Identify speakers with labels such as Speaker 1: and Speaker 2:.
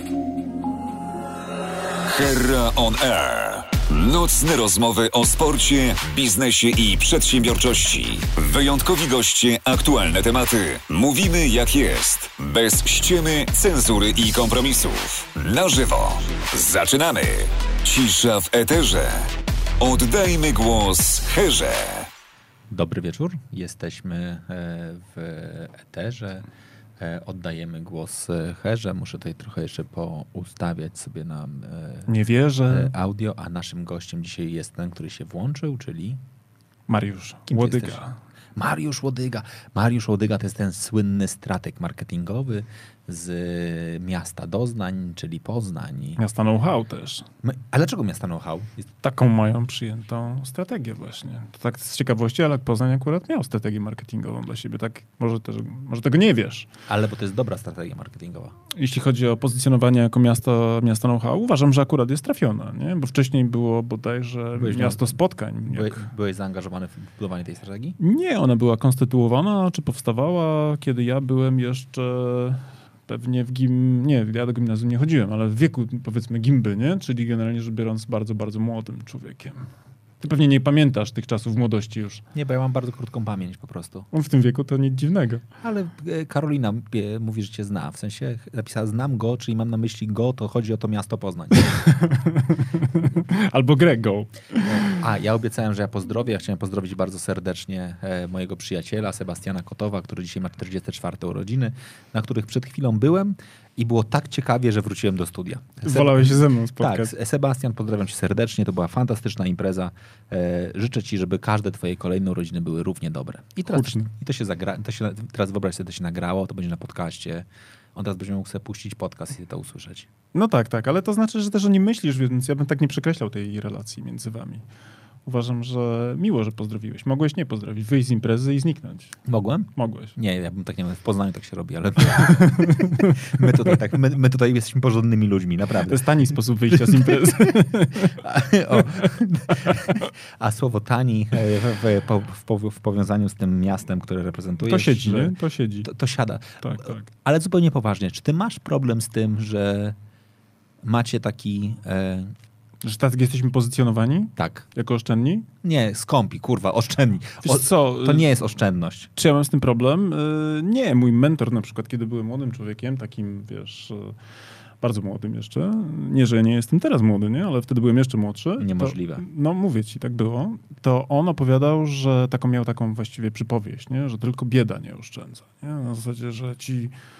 Speaker 1: Herra on Air. Nocne rozmowy o sporcie, biznesie i przedsiębiorczości. Wyjątkowi goście, aktualne tematy. Mówimy jak jest. Bez ściemy, cenzury i kompromisów. Na żywo. Zaczynamy. Cisza w eterze. Oddajmy głos Herze.
Speaker 2: Dobry wieczór. Jesteśmy e, w eterze. E, oddajemy głos e, Herze. Muszę tutaj trochę jeszcze poustawiać sobie nam
Speaker 3: Nie wierzę.
Speaker 2: audio, a naszym gościem dzisiaj jest ten, który się włączył, czyli
Speaker 3: Mariusz
Speaker 2: Kim
Speaker 3: Łodyga.
Speaker 2: Mariusz Łodyga. Mariusz Łodyga to jest ten słynny strateg marketingowy z miasta Doznań, czyli Poznań.
Speaker 3: Miasta know-how też.
Speaker 2: A dlaczego miasta know-how? Jest
Speaker 3: Taką mają przyjętą strategię właśnie. To tak z ciekawości, ale Poznań akurat miał strategię marketingową dla siebie. Tak, może, też, może tego nie wiesz.
Speaker 2: Ale bo to jest dobra strategia marketingowa.
Speaker 3: Jeśli chodzi o pozycjonowanie jako miasto, miasto know-how, uważam, że akurat jest trafiona, nie? Bo wcześniej było bodajże
Speaker 2: Byłeś
Speaker 3: miasto
Speaker 2: na-
Speaker 3: spotkań.
Speaker 2: Byłeś,
Speaker 3: Jak...
Speaker 2: byłeś zaangażowany w budowanie tej strategii?
Speaker 3: Nie, ona była konstytuowana, czy powstawała, kiedy ja byłem jeszcze pewnie w gim... Nie, ja do gimnazjum nie chodziłem, ale w wieku powiedzmy gimby, nie? Czyli generalnie rzecz biorąc bardzo, bardzo młodym człowiekiem. Ty pewnie nie pamiętasz tych czasów młodości już.
Speaker 2: Nie, bo ja mam bardzo krótką pamięć po prostu.
Speaker 3: On w tym wieku to nic dziwnego.
Speaker 2: Ale e, Karolina e, mówi, że cię zna. W sensie napisała znam go, czyli mam na myśli go, to chodzi o to miasto Poznań.
Speaker 3: Albo Grego.
Speaker 2: A, ja obiecałem, że ja pozdrowię. Ja chciałem pozdrowić bardzo serdecznie e, mojego przyjaciela Sebastiana Kotowa, który dzisiaj ma 44 urodziny, na których przed chwilą byłem i było tak ciekawie, że wróciłem do studia. Seb-
Speaker 3: Wolałeś się ze mną
Speaker 2: Tak,
Speaker 3: spotkać.
Speaker 2: Se- Sebastian, pozdrawiam cię serdecznie. To była fantastyczna impreza. E, życzę ci, żeby każde twoje kolejne urodziny były równie dobre. I teraz i to się zagra, to się, teraz wyobraź sobie, to się nagrało, to będzie na podcaście. On teraz będzie mógł sobie puścić podcast i to usłyszeć.
Speaker 3: No tak, tak, ale to znaczy, że też o nim myślisz, więc ja bym tak nie przekreślał tej relacji między wami. Uważam, że miło, że pozdrowiłeś. Mogłeś nie pozdrowić, wyjść z imprezy i zniknąć.
Speaker 2: Mogłem?
Speaker 3: Mogłeś.
Speaker 2: Nie, ja bym tak nie w Poznaniu tak się robi, ale my tutaj, tak, my, my tutaj jesteśmy porządnymi ludźmi,
Speaker 3: To
Speaker 2: naprawdę.
Speaker 3: jest tani sposób wyjścia z imprezy.
Speaker 2: O. A słowo tani e, w, w, w powiązaniu z tym miastem, które reprezentujesz,
Speaker 3: To siedzi,
Speaker 2: że-
Speaker 3: nie? To siedzi.
Speaker 2: To, to siada.
Speaker 3: Tak, tak.
Speaker 2: Ale zupełnie poważnie, czy ty masz problem z tym, że macie taki, e,
Speaker 3: Że tak jesteśmy pozycjonowani
Speaker 2: tak,
Speaker 3: jako oszczędni?
Speaker 2: nie, skąpi, kurwa, oszczędni.
Speaker 3: Wiesz co,
Speaker 2: to nie jest oszczędność.
Speaker 3: Czy ja mam z tym problem? Y, Nie, mój mentor na przykład, kiedy byłem młodym człowiekiem, takim, wiesz, y, bardzo młodym jeszcze, nie, że nie jestem teraz młody, nie, ale wtedy byłem jeszcze młodszy.
Speaker 2: Niemożliwe.
Speaker 3: To, no mówię ci, tak było. To on opowiadał, że taką miał taką właściwie przypowieść, nie, że tylko bieda nie oszczędza. Nie? Na zasadzie, że ci,